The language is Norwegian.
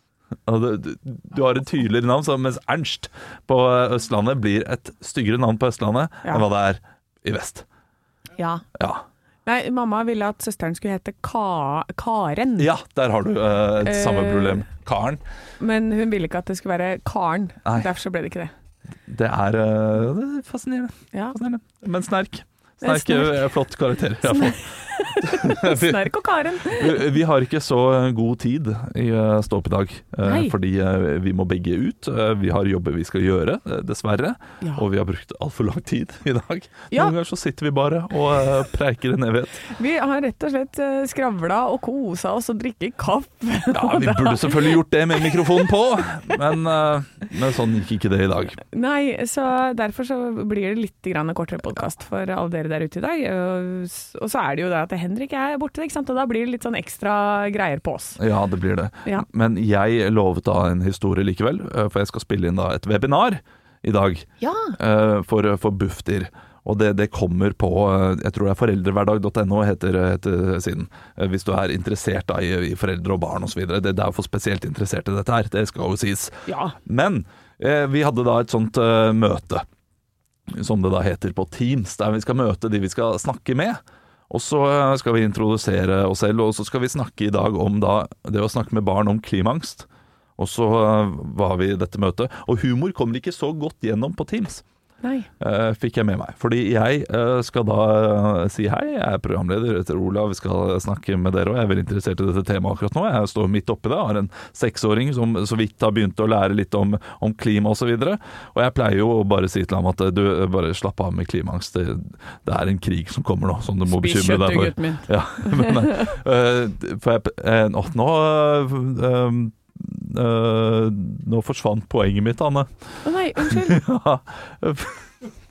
Og du, du, du har et tydeligere navn, så mens Ernst på eh, Østlandet blir et styggere navn på Østlandet Ja. enn hva det er i vest. ja. Ja, Nei, mamma ville at søsteren skulle hete ka Karen, ja der har du eh, et samme Eh. problem. Karen. men hun ville ikke at det skulle være Karen. Nei. Derfor så ble det ikke det. Det er, eh, det er fascinerende. Ja. fascinerende. Men snerk. Det er Snerk eh, er flott karakter. i hvert fall. vi, Snerk og Karen. vi har ikke så god tid i eh, Stå opp i dag, eh, Nei. fordi eh, vi må begge ut. Eh, Vi har jobber vi skal gjøre, eh, dessverre. Ja. Og vi har brukt altfor lang tid i dag. Ja. Noen ganger så sitter vi bare og eh, preiker en evighet. Vi har rett og slett eh, skravla og kosa oss og drikket kaffe. Ja, vi burde selvfølgelig gjort det med mikrofonen på, men, eh, men sånn gikk ikke det i dag. Nei, så derfor så blir det litt grann kortere podkast for alle dere der ute i dag. Og s- Og så er det jo det at Henrik er borte, ikke sant? og da blir det litt sånn ekstra greier på oss. Ja, det blir det. Ja. Men jeg lovet da en historie likevel, eh, for jeg skal spille inn da et webinar i dag Ja. eh, for, for Bufdir. Og det, det kommer på eh, Jeg tror det er foreldrehverdag.no heter, heter siden. eh, Hvis du er interessert da i, i foreldre og barn osv. Det, det er jo for spesielt interesserte dette her, det skal jo sies. Ja. Men eh, vi hadde da et sånt eh, møte, som det da heter på Teams, der vi skal møte de vi skal snakke med. Og så eh, skal vi introdusere oss selv, og så skal vi snakke i dag om da, det å snakke med barn om klimaangst. Og så eh, var vi i dette møtet. Og humor kommer ikke så godt gjennom på Teams, Nei. eh, fikk jeg med meg. Fordi jeg eh, skal da eh, si hei, jeg er programleder, jeg heter Olav, vi skal snakke med dere, og jeg er veldig interessert i dette temaet akkurat nå. Jeg står midt oppi det, har en seksåring som så vidt har begynt å lære litt om, om klima osv. Og, så og jeg pleier jo å bare si til ham at eh, du, eh, bare slapp av med klimaangst, det, det er en krig som kommer nå, som du må bekymre Spis kjøtt, deg du for. gutten min. Ja, men eh, for jeg, eh, nå, nå, eh, eh, nå forsvant poenget mitt, Anne. Å nei, unnskyld. Ja.